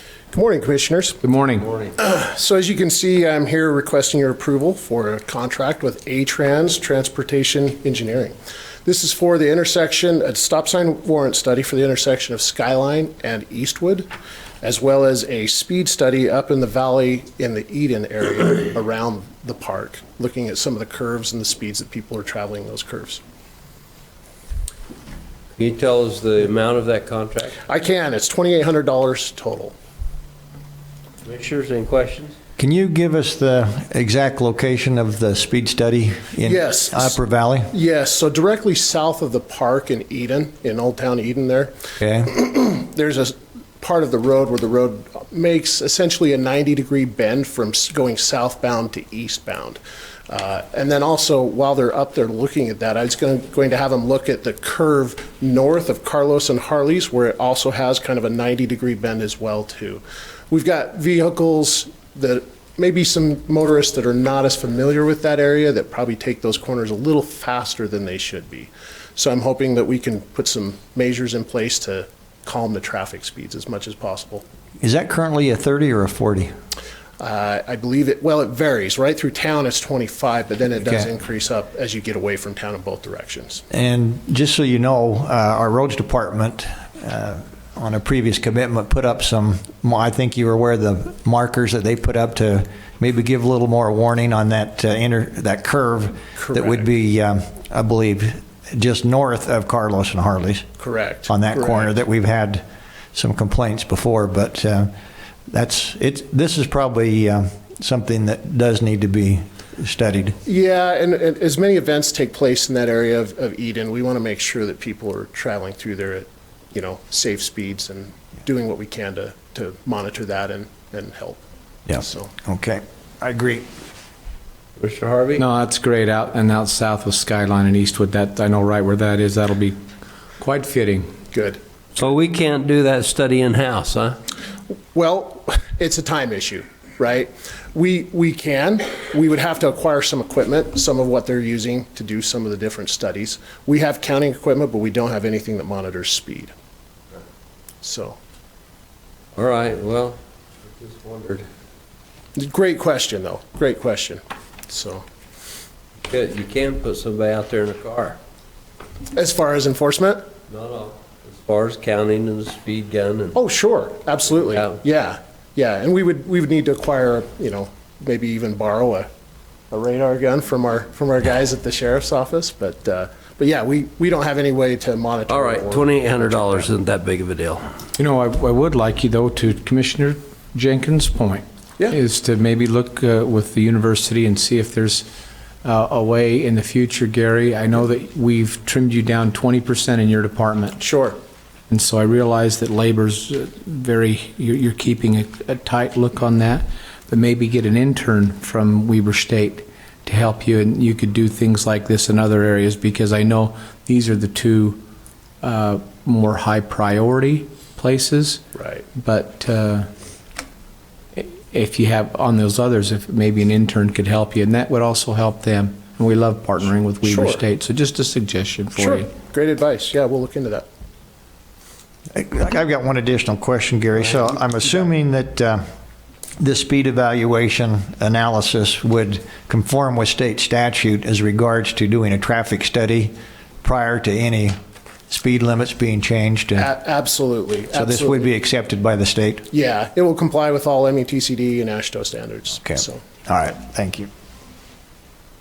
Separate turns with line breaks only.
Good morning, Commissioners.
Good morning.
So as you can see, I'm here requesting your approval for a contract with A-Trans Transportation Engineering. This is for the intersection, a stop sign warrant study for the intersection of Skyline and Eastwood, as well as a speed study up in the valley in the Eden area around the park, looking at some of the curves and the speeds that people are traveling those curves.
Can you tell us the amount of that contract?
I can, it's $2,800 total.
Commissioners, any questions?
Can you give us the exact location of the speed study in
Yes.
Opera Valley?
Yes, so directly south of the park in Eden, in Old Town Eden there,
Okay.
there's a part of the road where the road makes essentially a 90-degree bend from s- going southbound to eastbound. Uh, And then also, while they're up there looking at that, I was going going to have them look at the curve north of Carlos and Harley's, where it also has kind of a 90-degree bend as well, too. We've got vehicles that, maybe some motorists that are not as familiar with that area that probably take those corners a little faster than they should be. So I'm hoping that we can put some measures in place to calm the traffic speeds as much as possible.
Is that currently a 30 or a 40?
Uh, I believe it, well, it varies, right? Through town, it's 25, but then it does
Okay.
increase up as you get away from town in both directions.
And just so you know, uh, our roads department, uh, on a previous commitment, put up some, I think you were aware of the markers that they put up to maybe give a little more warning on that uh, inter, that curve that would be, um, I believe, just north of Carlos and Harley's.
Correct.
On that corner
Correct.
that we've had some complaints before, but uh, that's, it's, this is probably uh, something that does need to be studied.
Yeah, and, and as many events take place in that area of, of Eden, we want to make sure that people are traveling through there at, you know, safe speeds and doing what we can to, to monitor that and, and help.
Yeah.
So,
Okay, I agree.
Mr. Harvey?
No, that's great. Out and out south with Skyline and Eastwood, that, I know right where that is. That'll be quite fitting.
good.
So we can't do that study in-house, huh?
Well, it's a time issue, right? We, we can, we would have to acquire some equipment, some of what they're using to do some of the different studies. We have counting equipment, but we don't have anything that monitors speed. So,
All right, well, I just wondered.
great question, though, great question, so.
Good, you can put somebody out there in a car.
As far as enforcement?
No, no. As far as counting and the speed gun and,
Oh, sure, absolutely.
Yeah.
Yeah, yeah, and we would, we would need to acquire, you know, maybe even borrow a, a radar gun from our, from our guys at the sheriff's office, but, uh, but yeah, we, we don't have any way to monitor.
all right,
or-
$2,800 isn't that big of a deal.
You know, I, I would like you though to Commissioner Jenkins' point.
Yeah.
Is to maybe look uh, with the university and see if there's uh, a way in the future, Gary. I know that we've trimmed you down 20% in your department.
Sure,
And so I realize that labor's uh, very, you're, you're keeping a, a tight look on that, but maybe get an intern from Weber State to help you, and you could do things like this in other areas, because I know these are the two uh, more high priority places.
Right.
But uh, i- if you have, on those others, if maybe an intern could help you, and that would also help them. And we love partnering with Weber
Sure.
State, so just a suggestion for
sure,
you.
great advice, yeah, we'll look into that.
I've got one additional question, Gary. So I'm assuming that uh, this speed evaluation analysis would conform with state statute as regards to doing a traffic study prior to any speed limits being changed?
A-
and-
Absolutely,
So this would
absolutely.
be accepted by the state?
Yeah, it will comply with all E METCD and ASHTO standards,
Okay.
so.
All right, thank you.